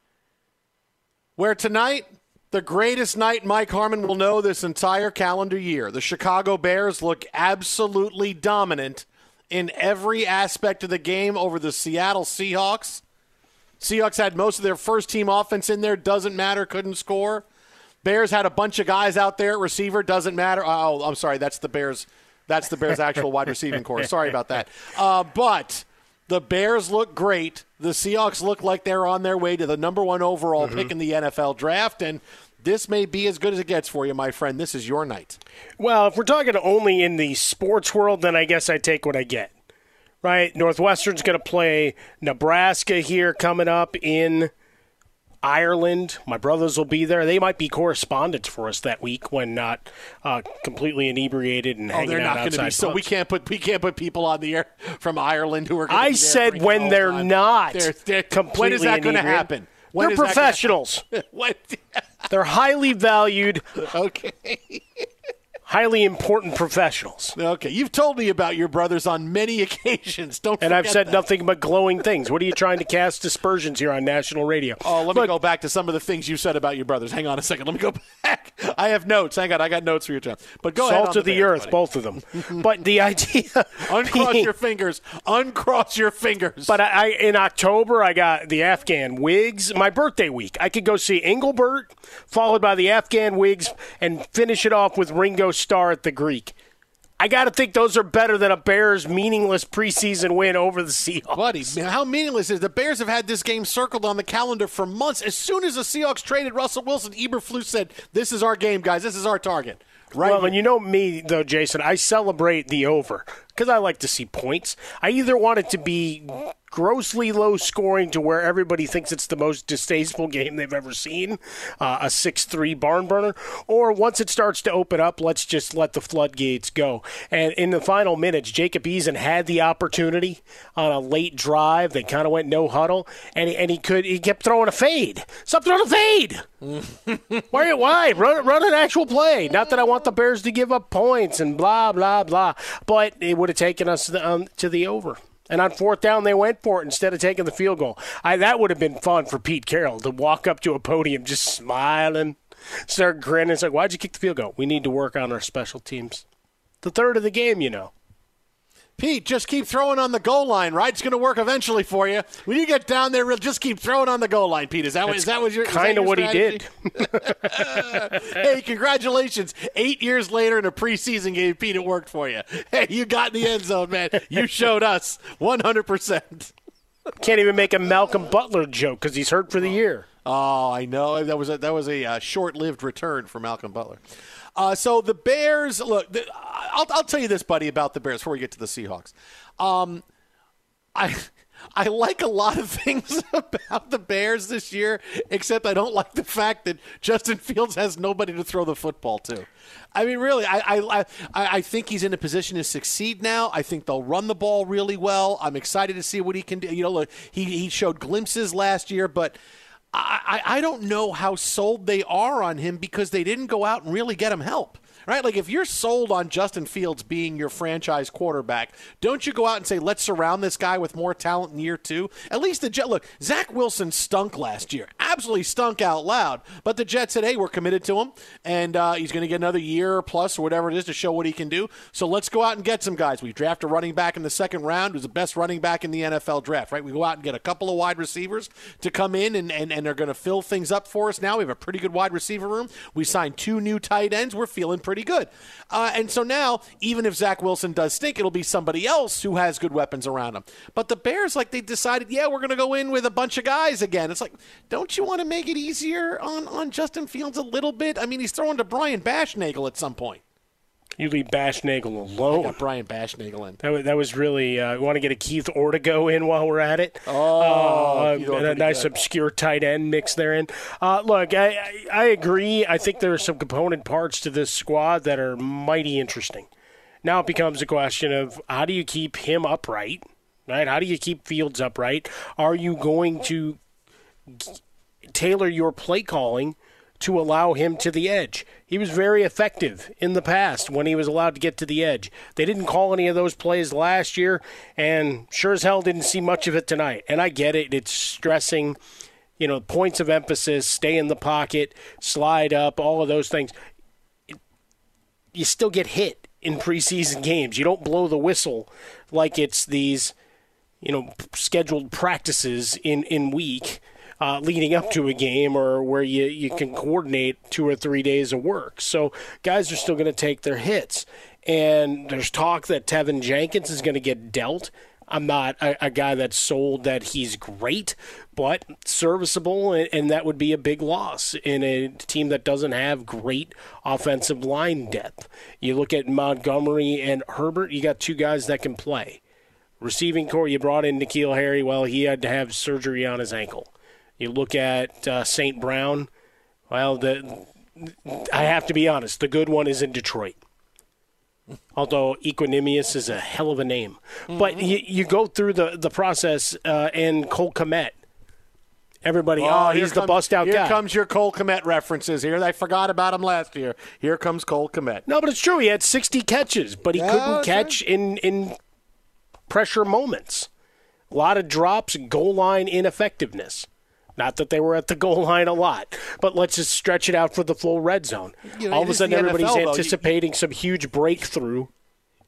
Where tonight, the greatest night Mike Harmon will know this entire calendar year. The Chicago Bears look absolutely dominant in every aspect of the game over the Seattle Seahawks. Seahawks had most of their first team offense in there, doesn't matter, couldn't score. Bears had a bunch of guys out there at receiver. Doesn't matter. Oh, I'm sorry. That's the Bears. That's the Bears' actual wide receiving core. Sorry about that. Uh, but the Bears look great. The Seahawks look like they're on their way to the number one overall Mhm. pick in the NFL draft, and this may be as good as it gets for you, my friend. This is your night. Well, if we're talking only in the sports world, then I guess I take what I get. Right? Northwestern's going to play Nebraska here coming up in Ireland. My brothers will be there. They might be correspondents for us that week when not uh, completely inebriated and Oh, hanging they're out not going to outside. be. So we can't put we can't put people on the air from Ireland who are. Gonna I said when they're time. not They're, they're, completely when is that going to happen? When They're gonna- professionals. what? They're highly valued. okay. Highly important professionals. Okay, you've told me about your brothers on many occasions. Don't and I've said that. nothing but glowing things. What are you trying to cast dispersions here on national radio? Oh, let me go back to some of the things you said about your brothers. Hang on a second. Let me go back. I have notes. Hang on, I got notes for you, John. But go Salt ahead. Salt of the, the earth, buddy. both of them. but the idea, uncross being, your fingers, uncross your fingers. But I, I, in October, I got the Afghan Whigs. My birthday week, I could go see Engelbert, followed by the Afghan Whigs, and finish it off with Ringo Starr at the Greek. I got to think those are better than a Bears meaningless preseason win over the Seahawks. Buddy, how meaningless is it? the Bears have had this game circled on the calendar for months. As soon as the Seahawks traded Russell Wilson, Eberflus said, "This is our game, guys. This is our target." Right. Well, and you know me though, Jason. I celebrate the over because I like to see points. I either want it to be grossly low scoring to where everybody thinks it's the most distasteful game they've ever seen, uh, a 6-3 barn burner, or once it starts to open up, let's just let the floodgates go. And in the final minutes, Jacob Eason had the opportunity on a late drive. They kind of went no huddle, and he, and he could he kept throwing a fade. Stop throwing a fade. why? Why run run an actual play? Not that I want the Bears to give up points and blah blah blah, but it would have taken us to the, um, to the over. And on fourth down, they went for it instead of taking the field goal. I, that would have been fun for Pete Carroll to walk up to a podium just smiling, start grinning. It's like, why'd you kick the field goal? We need to work on our special teams. The third of the game, you know. Pete, just keep throwing on the goal line, right? It's going to work eventually for you. When you get down there, just keep throwing on the goal line, Pete. Is that, what, is that what you're kind of what strategy? he did? hey, congratulations! Eight years later in a preseason game, Pete, it worked for you. Hey, you got in the end zone, man. You showed us 100. percent Can't even make a Malcolm Butler joke because he's hurt for the year. Oh, I know that was a, that was a uh, short-lived return for Malcolm Butler. Uh, so the Bears, look, the, I'll, I'll tell you this, buddy, about the Bears before we get to the Seahawks. Um, I I like a lot of things about the Bears this year, except I don't like the fact that Justin Fields has nobody to throw the football to. I mean, really, I I, I, I think he's in a position to succeed now. I think they'll run the ball really well. I'm excited to see what he can do. You know, look, he he showed glimpses last year, but. I, I don't know how sold they are on him because they didn't go out and really get him help. Right? Like if you're sold on Justin Fields being your franchise quarterback, don't you go out and say, let's surround this guy with more talent in year two? At least the Jet look, Zach Wilson stunk last year. Absolutely stunk out loud. But the Jets said, hey, we're committed to him and uh, he's going to get another year plus or whatever it is to show what he can do. So let's go out and get some guys. We draft a running back in the second round who's the best running back in the NFL draft, right? We go out and get a couple of wide receivers to come in and, and, and they're going to fill things up for us now. We have a pretty good wide receiver room. We signed two new tight ends. We're feeling pretty good. Uh, and so now, even if Zach Wilson does stink, it'll be somebody else who has good weapons around him. But the Bears, like, they decided, yeah, we're going to go in with a bunch of guys again. It's like, don't you want to make it easier on, on Justin Fields a little bit? I mean, he's throwing to Brian Baschnagel at some point. You leave Baschnagel alone. I got Brian Baschnagel in. That was, that was really. Uh, want to get a Keith Ortego in while we're at it? Oh, uh, and a nice good. obscure tight end mix there in. Uh, look, I, I I agree. I think there are some component parts to this squad that are mighty interesting. Now it becomes a question of how do you keep him upright, right? How do you keep Fields upright? Are you going to tailor your play calling to allow him to the edge. He was very effective in the past when he was allowed to get to the edge. They didn't call any of those plays last year, and sure as hell didn't see much of it tonight. And I get it, it's stressing. You know, points of emphasis, stay in the pocket, slide up, all of those things. You still get hit in preseason games. You don't blow the whistle like it's these, you know, scheduled practices in, in week uh, leading up to a game or where you, you can coordinate two or three days of work. So guys are still going to take their hits. And there's talk that Teven Jenkins is going to get dealt. I'm not a, a, guy that's sold that he's great, but serviceable, and, and, that would be a big loss in a team that doesn't have great offensive line depth. You look at Montgomery and Herbert, you got two guys that can play. Receiving core, you brought in N'Keal Harry. Well, he had to have surgery on his ankle. You look at uh, St. Brown. Well, the I have to be honest. The good one is in Detroit. Although Equanimeous is a hell of a name, mm-hmm. but you, you go through the the process, uh, and Cole Kmet Everybody, oh, he's the bust out here guy. comes your Cole Kmet references here. I forgot about him last year. Here comes Cole Kmet. No, but it's true. He had 60 catches, but he couldn't catch in, in pressure moments. A lot of drops, goal line ineffectiveness. Not that they were at the goal line a lot, but let's just stretch it out for the full red zone. You know, All of a sudden, everybody's NFL, though. You- anticipating some huge breakthrough.